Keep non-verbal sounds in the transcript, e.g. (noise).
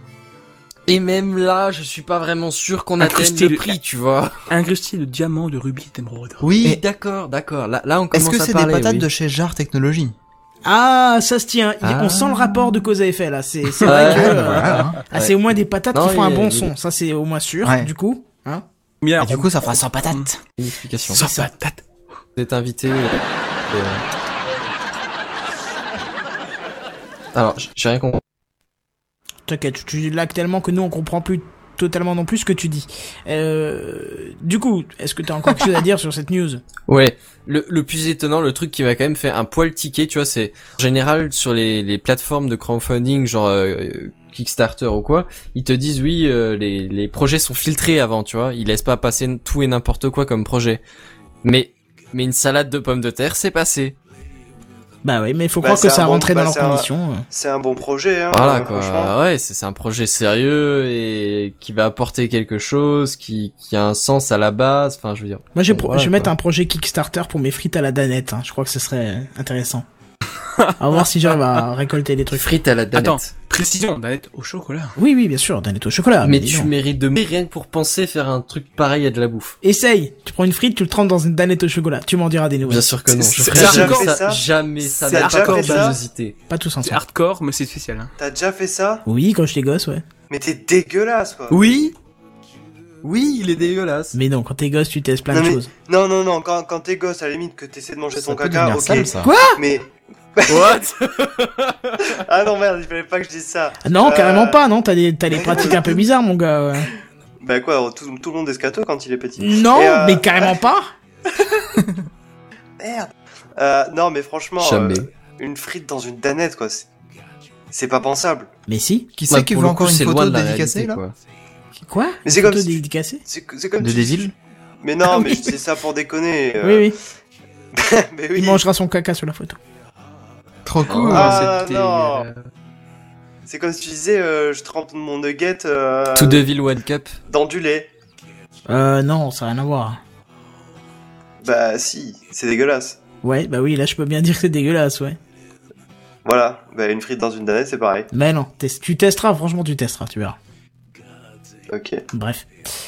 Et même là, je suis pas vraiment sûr qu'on atteigne Incrusté le de- prix, tu vois. Incrusté de diamants, de rubis, d'émeraudes. Et Oui. d'accord, d'accord. Là, là, on Est-ce commence que à c'est des parler, patates oui. de chez Jar Technologies Ah, ça se tient. Il- Ah. On sent le rapport de cause à effet, là. C'est c'est Ouais, vrai que... ouais, euh, bah voilà, (laughs) hein. ah, c'est au moins des patates Non, qui font un il- bon il- son. Ça, c'est au moins sûr, Ouais. du coup. Hein Combien Et du coup, ça fera 100 patates. Une explication. Sans patates. Vous êtes invité. euh, euh. Alors, j- j'ai rien compris. T'inquiète, tu lags tellement que nous, on comprend plus totalement non plus ce que tu dis. Euh, du coup, est-ce que t'as encore quelque chose à dire sur cette news Ouais, le, le plus étonnant, le truc qui m'a quand même fait un poil tiquer, tu vois, c'est en général sur les, les plateformes de crowdfunding, genre euh, Kickstarter ou quoi, ils te disent oui, euh, les, les projets sont filtrés avant, tu vois. Ils laissent pas passer n- tout et n'importe quoi comme projet. Mais, mais une salade de pommes de terre, c'est passé. Bah oui, mais il faut Bah, croire que c'est ça un bon- rentrait bah, dans c'est leurs un- conditions. euh. C'est un bon projet, hein, Voilà euh, franchement. quoi. Ouais, c'est c'est un projet sérieux et qui va apporter quelque chose, qui, qui a un sens à la base. Enfin, je veux dire. Moi, je vais, Bon, pro- voilà, je vais mettre quoi. un projet Kickstarter pour mes frites à la danette. hein. Je crois que ce serait euh, intéressant. (laughs) à voir si j'arrive à récolter les trucs. Frites à la Attends, précision, danette au chocolat. Oui, oui, bien sûr, danette au chocolat. mais dis tu donc. mérites de mais rien que pour penser faire un truc pareil à de la bouffe. Essaye. Tu prends une frite, tu le trempes dans une danette au chocolat. Tu m'en diras des nouvelles. Bien sûr que non. Je ferai c'est jamais hardcore, ça. ça Jamais ça. C'est n'a pas hardcore, de ça curiosité. Pas tous C'est ensemble. hardcore, mais c'est spécial. hein. T'as déjà fait Ah. ça Oui, quand j'étais gosse, ouais. Mais t'es dégueulasse, quoi. Oui Oui, il est (laughs) dégueulasse. Mais non, quand t'es gosse, tu testes plein non, de mais- choses. Non, non, non, quand, quand t'es gosse, à la limite, que t'essaies de manger Ça ton peut caca, devenir ok. sale, ça. Quoi mais... What Ah non, merde, il fallait pas que je dise ça. Ah Non, Euh, carrément pas, non, t'as des, t'as des pratiques un peu bizarres, mon gars. ouais. Bah quoi, alors, tout, tout le monde est scato quand il est petit. Non, Et, euh, mais carrément pas. Merde Euh, Non, mais franchement, Jamais. euh, une frite dans une danette, quoi, c'est- c'est pas pensable. Mais si. Qui Ouais, c'est qui Bah, pour veut le encore coup, une c'est loin photo de la dédicacée réalité, là quoi. Quoi Mais c'est Une comme photo si- dédicacée C'est c'est comme De tu- Deville Mais non, Ah mais oui, je dis ça pour déconner. euh, Oui, oui. (laughs) mais Il oui. mangera son caca sur la photo. Trop cool Ah, c'était, non. euh, C'est comme si tu disais, euh, je trempe mon nugget euh, To Devil One Cup. dans du lait. Euh, non, ça n'a rien à voir. Bah si, c'est dégueulasse. Ouais, bah oui, là, je peux bien dire que c'est dégueulasse, ouais. Voilà, bah une frite dans une danette, c'est pareil. Mais non, t'es- tu testeras, franchement, tu testeras, tu verras. Ok. Bref.